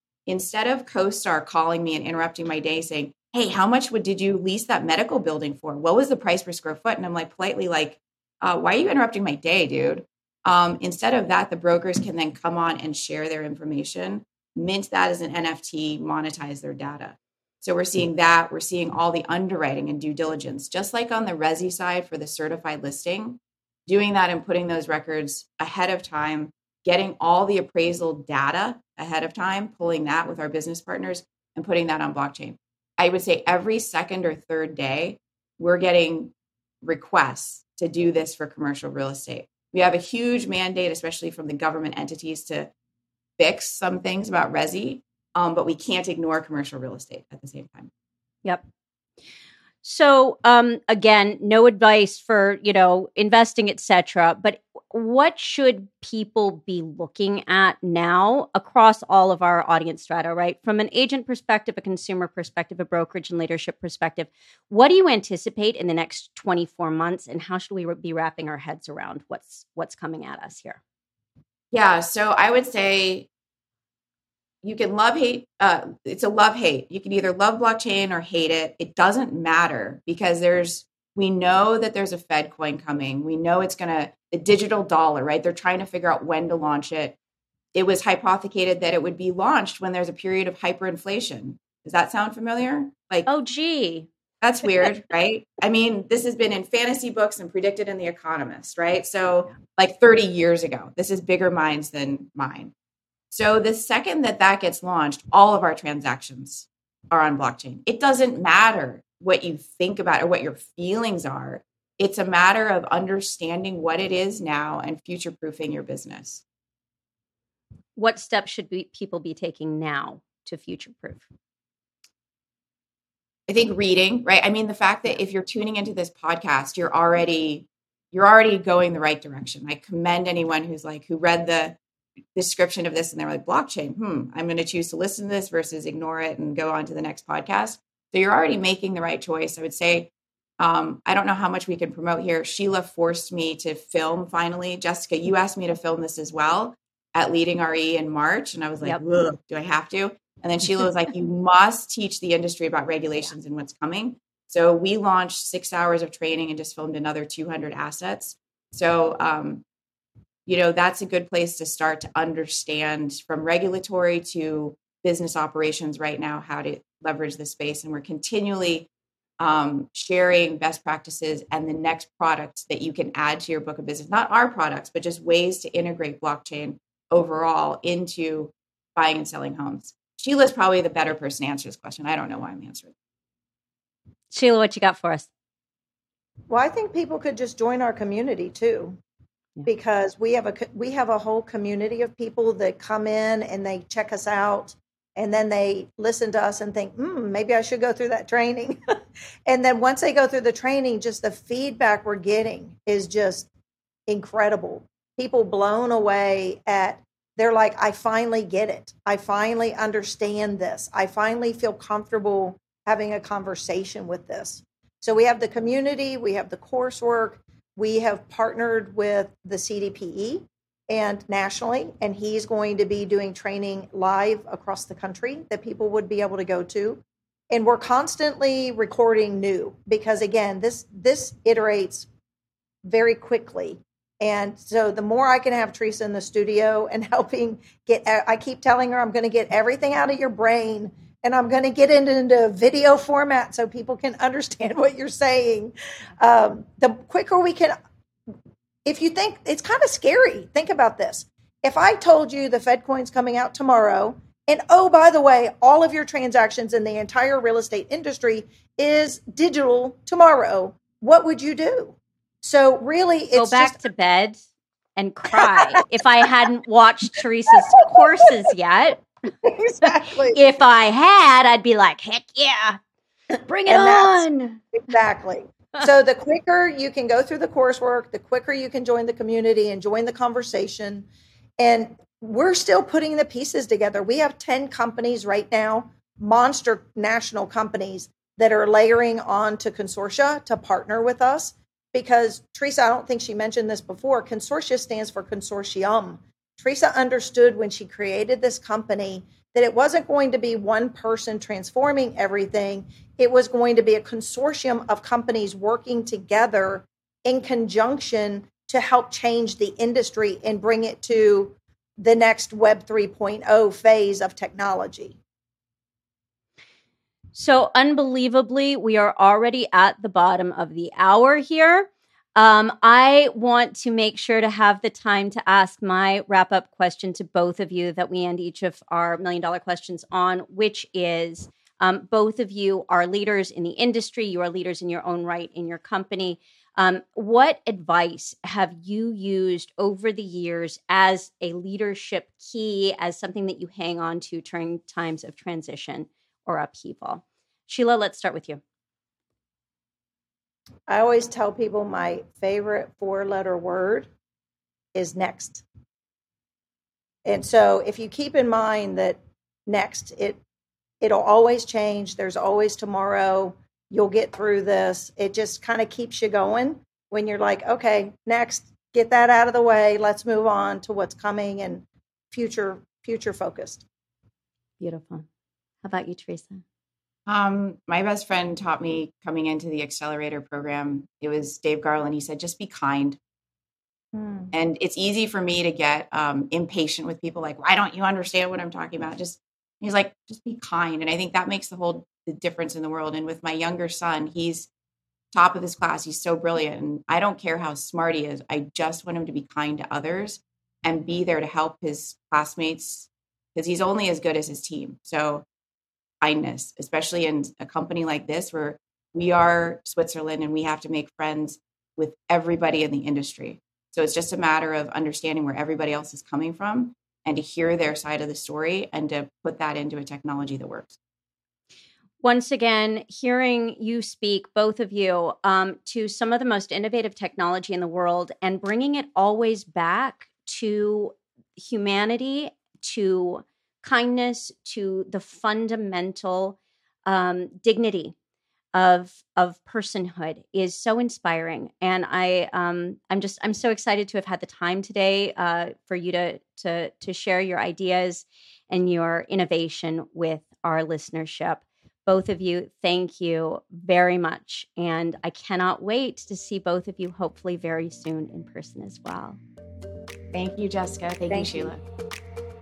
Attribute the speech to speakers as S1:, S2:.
S1: instead of CoStar calling me and interrupting my day saying, hey, how much would did you lease that medical building for? What was the price per square foot? And I'm like politely like, uh, why are you interrupting my day, dude? Um, instead of that, the brokers can then come on and share their information, mint that as an NFT, monetize their data. So we're seeing that. We're seeing all the underwriting and due diligence, just like on the Resi side for the certified listing, doing that and putting those records ahead of time, getting all the appraisal data ahead of time, pulling that with our business partners and putting that on blockchain. I would say every second or third day, we're getting requests to do this for commercial real estate. We have a huge mandate, especially from the government entities, to fix some things about Resi, um, but we can't ignore commercial real estate at the same time.
S2: Yep. So um, again, no advice for you know investing, etc. But what should people be looking at now across all of our audience strata? Right, from an agent perspective, a consumer perspective, a brokerage and leadership perspective, what do you anticipate in the next twenty four months, and how should we be wrapping our heads around what's what's coming at us here?
S1: Yeah, so I would say you can love hate uh, it's a love hate you can either love blockchain or hate it it doesn't matter because there's we know that there's a fed coin coming. We know it's going to the digital dollar right? They're trying to figure out when to launch it. It was hypothecated that it would be launched when there's a period of hyperinflation. Does that sound familiar?
S2: Like oh gee.
S1: that's weird right? I mean this has been in fantasy books and predicted in the economist right? So like 30 years ago this is bigger minds than mine. So the second that that gets launched, all of our transactions are on blockchain. It doesn't matter what you think about or what your feelings are. It's a matter of understanding what it is now and future proofing your business.
S2: What steps should we, people be taking now to future proof?
S1: I think reading, right? I mean, the fact that if you're tuning into this podcast, you're already you're already going the right direction. I commend anyone who's like who read the description of this and they're like blockchain hmm i'm going to choose to listen to this versus ignore it and go on to the next podcast so you're already making the right choice i would say. Um, i don't know how much we can promote here. Sheila forced me to film finally. Jessica you asked me to film this as well at leading re in march and i was like yep. do i have to? And then sheila was like you must teach the industry about regulations and what's coming. So we launched six hours of training and just filmed another 200 assets. So um, you know that's a good place to start to understand from regulatory to business operations right now how to leverage the space and we're continually um, sharing best practices and the next products that you can add to your book of business. Not our products but just ways to integrate blockchain overall into buying and selling homes. Sheila's probably the better person to answer this question. I don't know why i'm answering.
S2: Sheila what you got for us?
S3: Well i think people could just join our community too because we have a we have a whole community of people that come in and they check us out and then they listen to us and think, hmm, maybe I should go through that training. and then once they go through the training, just the feedback we're getting is just incredible. People blown away at they're like, I finally get it. I finally understand this. I finally feel comfortable having a conversation with this. So we have the community, we have the coursework, we have partnered with the CDPE and nationally, and he's going to be doing training live across the country that people would be able to go to. And we're constantly recording new because again, this this iterates very quickly. And so the more I can have Teresa in the studio and helping get I keep telling her I'm going to get everything out of your brain and I'm going to get it into video format so people can understand what you're saying. Um, the quicker we can if you think it's kind of scary, think about this. If I told you the Fed coin's coming out tomorrow, and oh, by the way, all of your transactions in the entire real estate industry is digital tomorrow, what would you do? So really, it's
S2: go back
S3: just-
S2: to bed and cry if I hadn't watched Teresa's courses yet.
S3: Exactly.
S2: if I had, I'd be like, heck yeah, bring it on.
S3: Exactly so the quicker you can go through the coursework, the quicker you can join the community and join the conversation. And we're still putting the pieces together. We have 10 companies right now, monster national companies that are layering on to consortia to partner with us because Teresa, I don't think she mentioned this before. Consortia stands for consortium. Teresa understood when she created this company that it wasn't going to be one person transforming everything. It was going to be a consortium of companies working together in conjunction to help change the industry and bring it to the next Web 3.0 phase of technology.
S2: So, unbelievably, we are already at the bottom of the hour here. Um, I want to make sure to have the time to ask my wrap up question to both of you that we end each of our million dollar questions on, which is um, both of you are leaders in the industry, you are leaders in your own right in your company. Um, what advice have you used over the years as a leadership key, as something that you hang on to during times of transition or upheaval? Sheila, let's start with you.
S3: I always tell people my favorite four letter word is next. And so if you keep in mind that next it it'll always change, there's always tomorrow, you'll get through this. It just kind of keeps you going when you're like, okay, next, get that out of the way, let's move on to what's coming and future future focused.
S2: Beautiful. How about you, Teresa?
S1: Um, my best friend taught me coming into the accelerator program. It was Dave Garland. He said, just be kind. Hmm. And it's easy for me to get um, impatient with people like, why don't you understand what I'm talking about? Just, he's like, just be kind. And I think that makes the whole the difference in the world. And with my younger son, he's top of his class. He's so brilliant. And I don't care how smart he is. I just want him to be kind to others and be there to help his classmates because he's only as good as his team. So kindness, especially in a company like this where we are Switzerland and we have to make friends with everybody in the industry. So it's just a matter of understanding where everybody else is coming from and to hear their side of the story and to put that into a technology that works.
S2: Once again, hearing you speak, both of you, um, to some of the most innovative technology in the world and bringing it always back to humanity, to kindness to the fundamental um, dignity of of personhood is so inspiring. And i um i'm just i'm so excited to have had the time today uh, for you to to to share your ideas and your innovation with our listenership. Both of you thank you very much. And i cannot wait to see both of you hopefully very soon in person as well.
S1: Thank you jessica. Thank, thank you. Sheila.